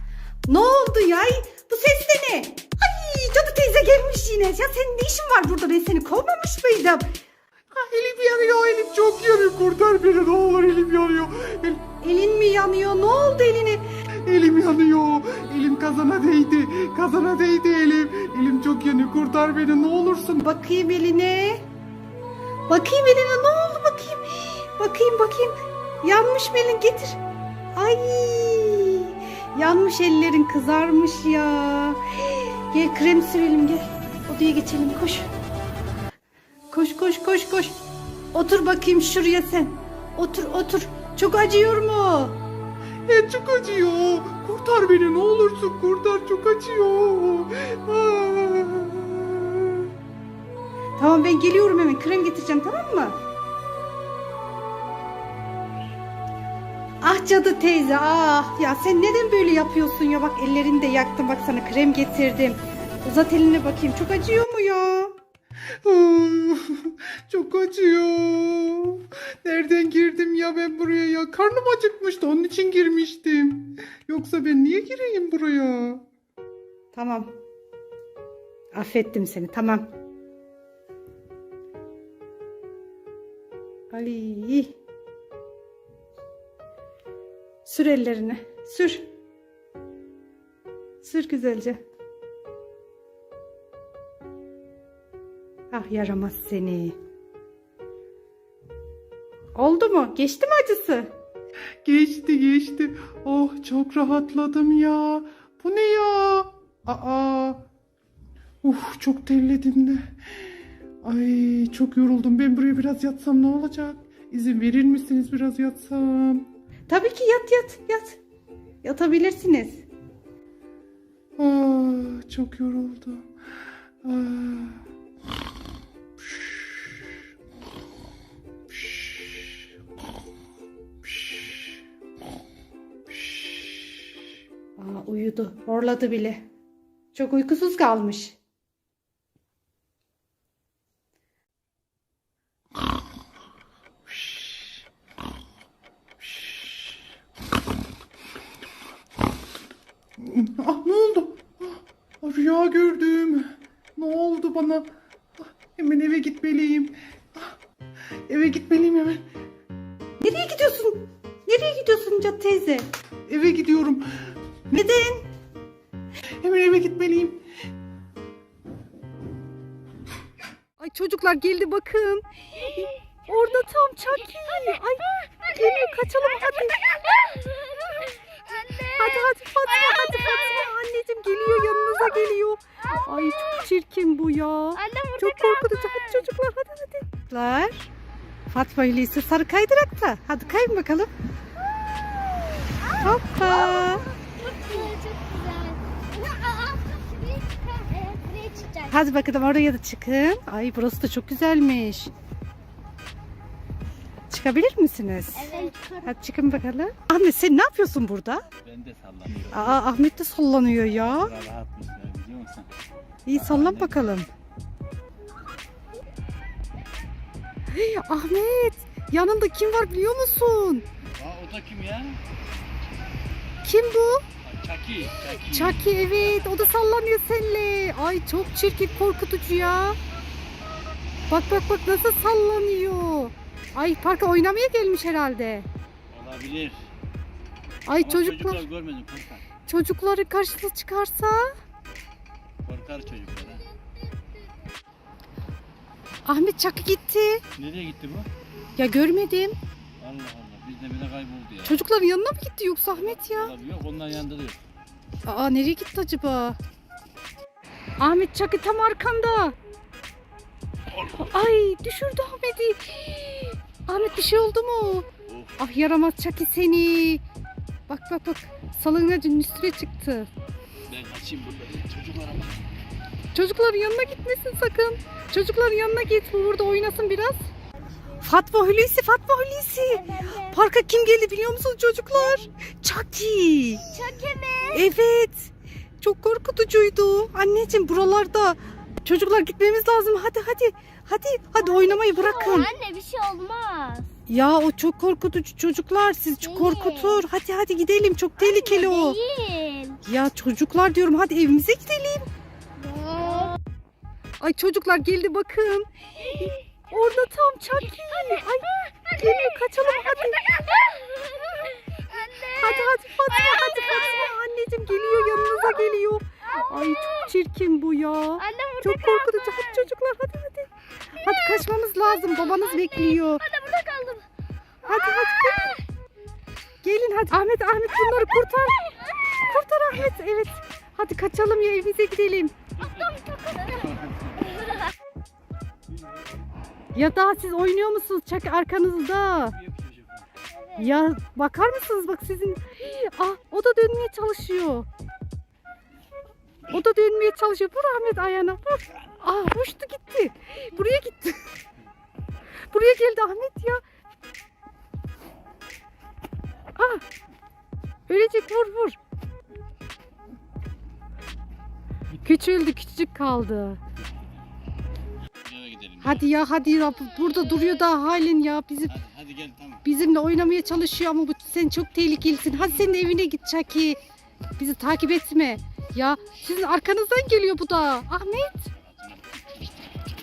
Ne oldu ya? Bu ses de ne? Ay cadı teyze gelmiş yine. Ya senin ne işin var burada? Ben seni kovmamış mıydım? Aa, elim yanıyor elim çok yanıyor. Kurtar beni ne olur elim yanıyor. El, Elin mi yanıyor? Ne oldu eline? Elim yanıyor. Elim kazana değdi. Kazana değdi elim. Elim çok yanıyor. Kurtar beni ne olursun. Bakayım eline. Bakayım eline ne oldu bakayım. Bakayım bakayım. Yanmış mı elin getir. Ay. Yanmış ellerin kızarmış ya. Gel krem sürelim gel. Odaya geçelim koş. Koş koş koş koş. Otur bakayım şuraya sen. Otur otur. Çok acıyor mu? E, çok acıyor. Kurtar beni ne olursun. Kurtar çok acıyor. Aa. Tamam ben geliyorum hemen krem getireceğim tamam mı? Ah cadı teyze ah ya sen neden böyle yapıyorsun ya bak ellerini de yaktım bak sana krem getirdim. Uzat eline bakayım çok acıyor mu ya? Çok acıyor. Nereden girdim ya ben buraya ya? Karnım acıkmıştı onun için girmiştim. Yoksa ben niye gireyim buraya? Tamam. Affettim seni tamam. Ali. Sür ellerini. Sür. Sür güzelce. Ah yaramaz seni. Oldu mu? Geçti mi acısı? Geçti geçti. Oh çok rahatladım ya. Bu ne ya? Aa. Uf çok terledim de. Ay çok yoruldum. Ben buraya biraz yatsam ne olacak? İzin verir misiniz biraz yatsam? Tabii ki yat yat yat. Yatabilirsiniz. Ah, çok yoruldu. Ah. Aa, uyudu. Horladı bile. Çok uykusuz kalmış. Ah ne oldu? Ah, rüya gördüm. Ne oldu bana? Ah, hemen eve gitmeliyim. Ah, eve gitmeliyim hemen. Nereye gidiyorsun? Nereye gidiyorsun Cat teyze? Eve gidiyorum. Neden? Hemen eve gitmeliyim. Ay çocuklar geldi bakın. Orada tam Chucky. Ay geliyor kaçalım hadi. Hadi hadi Fatma hadi Fatma. Anneciğim geliyor yanınıza geliyor. Ay çok çirkin bu ya. Çok korkutucu. Hadi çocuklar hadi hadi. Çocuklar. Fatma ile ise sarı kaydırakta. Hadi kayın bakalım. Hoppa. Hadi bakalım oraya da çıkın. Ay burası da çok güzelmiş. Çıkabilir misiniz? Evet. Hadi çıkın bakalım. Ahmet sen ne yapıyorsun burada? Ben de sallanıyorum. Aa Ahmet de sallanıyor ya. Ya biliyor musun? İyi sallan bakalım. Hey, Ahmet yanında kim var biliyor musun? Aa o da kim ya? Kim bu? Çaki. Chucky evet o da sallanıyor seninle. Ay çok çirkin korkutucu ya. Bak bak bak nasıl sallanıyor. Ay parka oynamaya gelmiş herhalde. Olabilir. Ay Ama çocuklar Çocuklar görmedim korkar. çocukları karşısına çıkarsa. Korkar çocuklar ha. Ahmet Chucky gitti. Nereye gitti bu? Ya görmedim. Allah Allah bizden bile kayboldu ya. Çocukların yanına mı gitti yoksa Ahmet ya? Olabilir. Yok onların yanında da yok. Aa nereye gitti acaba? Ahmet Çakı tam arkanda. Ay düşürdü Ahmet'i. Ahmet bir şey oldu mu? Ah yaramaz Çakı seni. Bak bak bak salınacın üstüne çıktı. Ben kaçayım buradan. Çocuklara bak. Çocukların yanına gitmesin sakın. Çocukların yanına git bu burada oynasın biraz. Fatma Hulusi, Fatma Hulusi. Parka kim geldi biliyor musunuz çocuklar? Chucky. Çöke mi? Evet. Çok korkutucuydu. Anneciğim buralarda. Çocuklar gitmemiz lazım. Hadi hadi. Hadi hadi oynamayı bırakın. Anne bir şey olmaz. Ya o çok korkutucu çocuklar. Sizi çok korkutur. Hadi hadi gidelim. Çok tehlikeli o. Değil. Ya çocuklar diyorum hadi evimize gidelim. Ay çocuklar geldi bakın. Orada tam Chucky. Ay geliyor kaçalım hadi. Hadi hadi Fatma hadi Fatma. Anneciğim geliyor yanınıza geliyor. Ay çok çirkin bu ya. Anne burada Çok korkutucu. Hadi çocuklar hadi hadi. Hadi kaçmamız lazım. Babanız bekliyor. Anne burada kaldım. Hadi hadi gelin. Gelin hadi. Ahmet Ahmet bunları kurtar. Kurtar Ahmet. Evet. Hadi kaçalım ya evimize gidelim. Ya daha siz oynuyor musunuz? Çak arkanızda. Ya bakar mısınız bak sizin. Ah o da dönmeye çalışıyor. O da dönmeye çalışıyor. Vur Ahmet ayağına vur. Ah uçtu gitti. Buraya gitti. Buraya geldi Ahmet ya. Ah. Ölecek vur vur. Küçüldü küçücük kaldı. Hadi ya hadi ya burada duruyor daha halen ya bizim Hadi, hadi gel tamam. bizimle oynamaya çalışıyor ama bu sen çok tehlikelisin. Hadi senin evine git Chucky. Bizi takip etme. Ya sizin arkanızdan geliyor bu da. Ahmet.